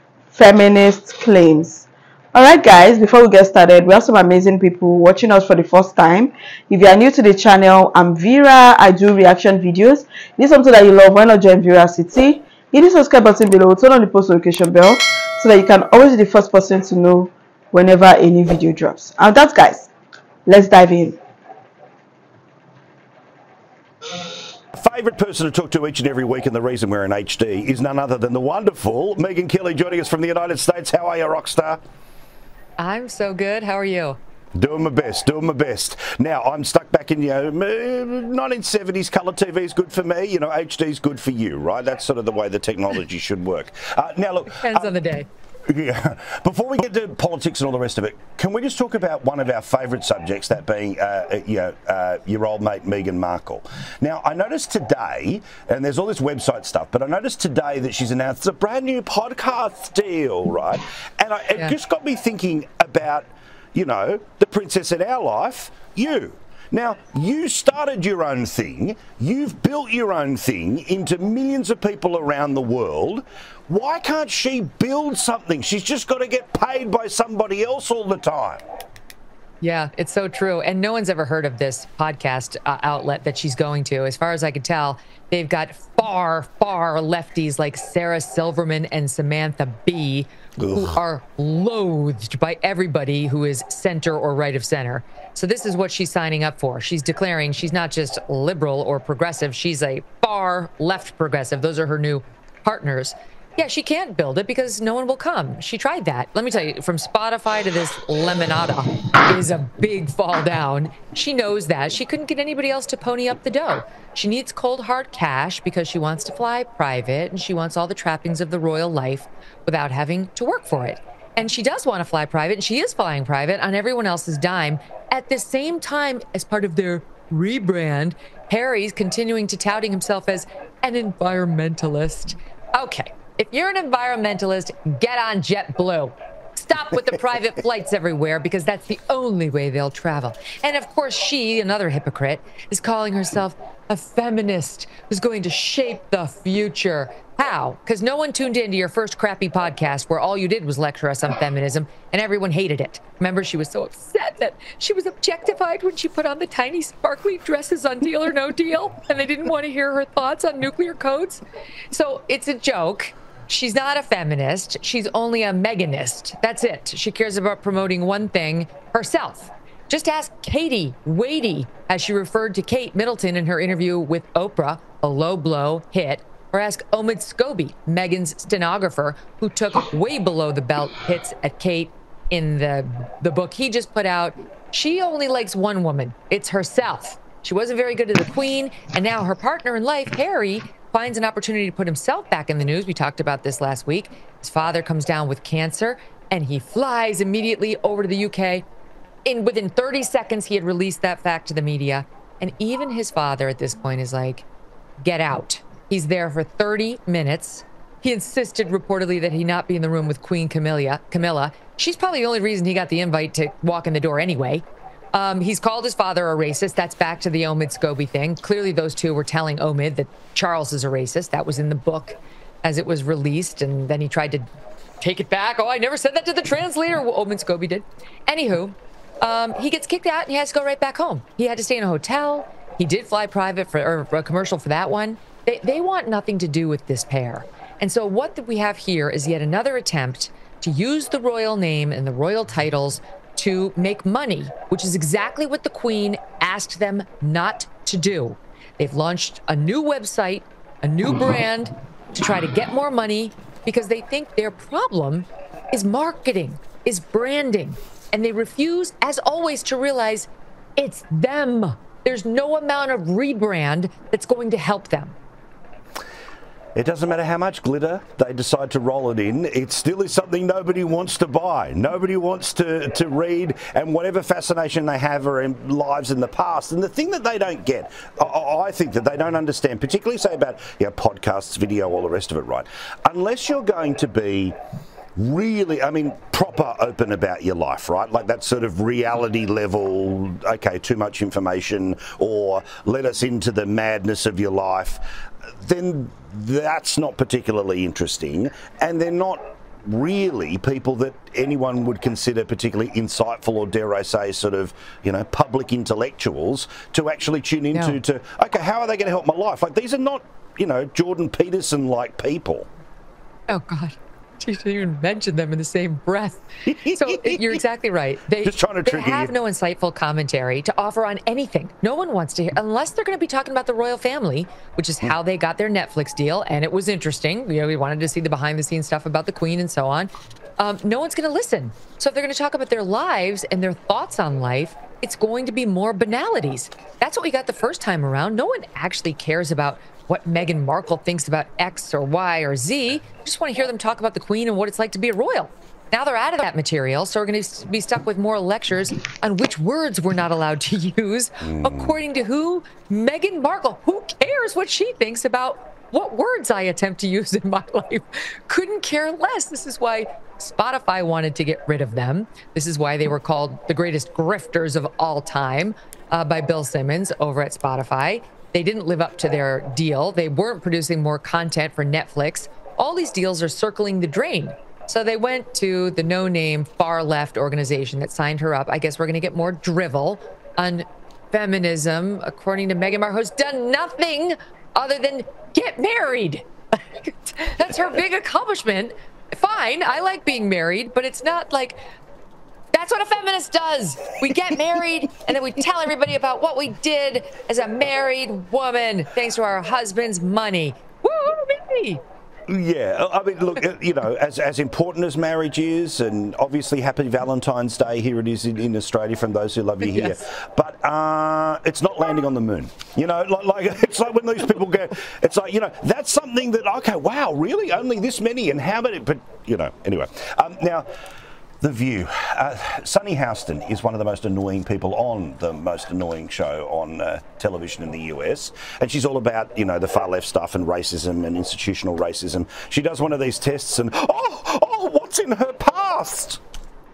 feminist claims. Alright guys, before we get started, we have some amazing people watching us for the first time. If you are new to the channel, I'm Vera. I do reaction videos. This is something that you love, why not join Vera City? Hit the subscribe button below, turn on the post notification bell so that you can always be the first person to know whenever a new video drops. And that's guys, let's dive in. favourite person to talk to each and every week, and the reason we're in HD is none other than the wonderful Megyn Kelly joining us from the United States. How are you, Rockstar? I'm so good. How are you? Doing my best, doing my best. Now, I'm stuck back in, you know, 1970s colour TV is good for me, you know, HD is good for you, right? That's sort of the way the technology should work. Uh, now, look. Depends uh, on the day. Yeah. Before we get to politics and all the rest of it, can we just talk about one of our favourite subjects, that being, uh, you know, uh, your old mate Meghan Markle? Now, I noticed today, and there's all this website stuff, but I noticed today that she's announced a brand new podcast deal, right? And I, it yeah. just got me thinking about, you know, the princess in our life, you. Now, you started your own thing, you've built your own thing into millions of people around the world. Why can't she build something? She's just got to get paid by somebody else all the time. Yeah, it's so true. And no one's ever heard of this podcast uh, outlet that she's going to. As far as I can tell, they've got far, far lefties like Sarah Silverman and Samantha Bee who are loathed by everybody who is center or right of center. So this is what she's signing up for. She's declaring she's not just liberal or progressive, she's a far left progressive. Those are her new partners. Yeah, she can't build it because no one will come. She tried that. Let me tell you, from Spotify to this Lemonada is a big fall down. She knows that. She couldn't get anybody else to pony up the dough. She needs cold hard cash because she wants to fly private and she wants all the trappings of the royal life without having to work for it. And she does want to fly private, and she is flying private on everyone else's dime. At the same time, as part of their rebrand, Harry's continuing to touting himself as an environmentalist. Okay, if you're an environmentalist, get on JetBlue. Stop with the private flights everywhere because that's the only way they'll travel. And of course, she, another hypocrite, is calling herself a feminist who's going to shape the future. How? Because no one tuned into your first crappy podcast where all you did was lecture us on feminism and everyone hated it. Remember, she was so upset that she was objectified when she put on the tiny sparkly dresses on Deal or No Deal and they didn't want to hear her thoughts on nuclear codes. So it's a joke. She's not a feminist. She's only a Meganist. That's it. She cares about promoting one thing herself. Just ask Katie Wadey, as she referred to Kate Middleton in her interview with Oprah, a low blow hit, or ask Omid Scobie, Meghan's stenographer, who took way below the belt hits at Kate in the, the book he just put out. She only likes one woman. It's herself. She wasn't very good to the queen, and now her partner in life, Harry, finds an opportunity to put himself back in the news. We talked about this last week. His father comes down with cancer and he flies immediately over to the UK. In within 30 seconds, he had released that fact to the media. And even his father at this point is like, get out. He's there for 30 minutes. He insisted reportedly that he not be in the room with Queen Camilla. Camilla. She's probably the only reason he got the invite to walk in the door anyway. Um, he's called his father a racist. That's back to the Omid Scobie thing. Clearly, those two were telling Omid that Charles is a racist. That was in the book as it was released, and then he tried to take it back. Oh, I never said that to the translator. Well, Omid Scobie did. Anywho, um, he gets kicked out and he has to go right back home. He had to stay in a hotel. He did fly private for, or a commercial for that one. They, they want nothing to do with this pair. And so what we have here is yet another attempt to use the royal name and the royal titles to make money, which is exactly what the Queen asked them not to do. They've launched a new website, a new mm-hmm. brand to try to get more money because they think their problem is marketing, is branding. And they refuse, as always, to realize it's them. There's no amount of rebrand that's going to help them. It doesn't matter how much glitter they decide to roll it in, it still is something nobody wants to buy. Nobody wants to, to read, and whatever fascination they have are in lives in the past. And the thing that they don't get, I, think that they don't understand, particularly say about you know, podcasts, video, all the rest of it, right? Unless you're going to be really, I mean, proper open about your life, right? Like that sort of reality level, okay, too much information, or let us into the madness of your life, then that's not particularly interesting. And they're not really people that anyone would consider particularly insightful or dare I say sort of you know public intellectuals to actually tune into no. to okay how are they going to help my life like these are not you know Jordan Peterson like people oh god you didn't even mention them in the same breath. So you're exactly right. They, Just trying to they have you. no insightful commentary to offer on anything. No one wants to hear, unless they're going to be talking about the royal family, which is how they got their Netflix deal. And it was interesting. You know, we wanted to see the behind the scenes stuff about the queen and so on. Um, no one's going to listen. So if they're going to talk about their lives and their thoughts on life, it's going to be more banalities. That's what we got the first time around. No one actually cares about what Meghan Markle thinks about X or Y or Z. You just want to hear them talk about the Queen and what it's like to be a royal. Now they're out of that material, so we're going to be stuck with more lectures on which words we're not allowed to use, mm. according to who? Meghan Markle. Who cares what she thinks about what words I attempt to use in my life? Couldn't care less. This is why Spotify wanted to get rid of them. This is why they were called the greatest grifters of all time uh, by Bill Simmons over at Spotify. They didn't live up to their deal. They weren't producing more content for Netflix. All these deals are circling the drain. So they went to the no name far left organization that signed her up. I guess we're going to get more drivel on feminism, according to Meghan Markle, who's done nothing other than get married. That's her big accomplishment. Fine, I like being married, but it's not like that's what a feminist does. We get married and then we tell everybody about what we did as a married woman thanks to our husband's money. Woo, me! Yeah, I mean, look, uh, you know, as, as important as marriage is, and obviously happy Valentine's Day, here it is in, in Australia from those who love you here. Yes. But uh, it's not landing on the moon. You know, like, like, it's like when these people go, it's like, you know, that's something that, okay, wow, really? Only this many? And how many? But, you know, anyway. Um, now, the View. Uh, Sunny Hostin is one of the most annoying people on the most annoying show on uh, television in the US. And she's all about, you know, the far left stuff and racism and institutional racism. She does one of these tests and, oh, oh, what's in her past?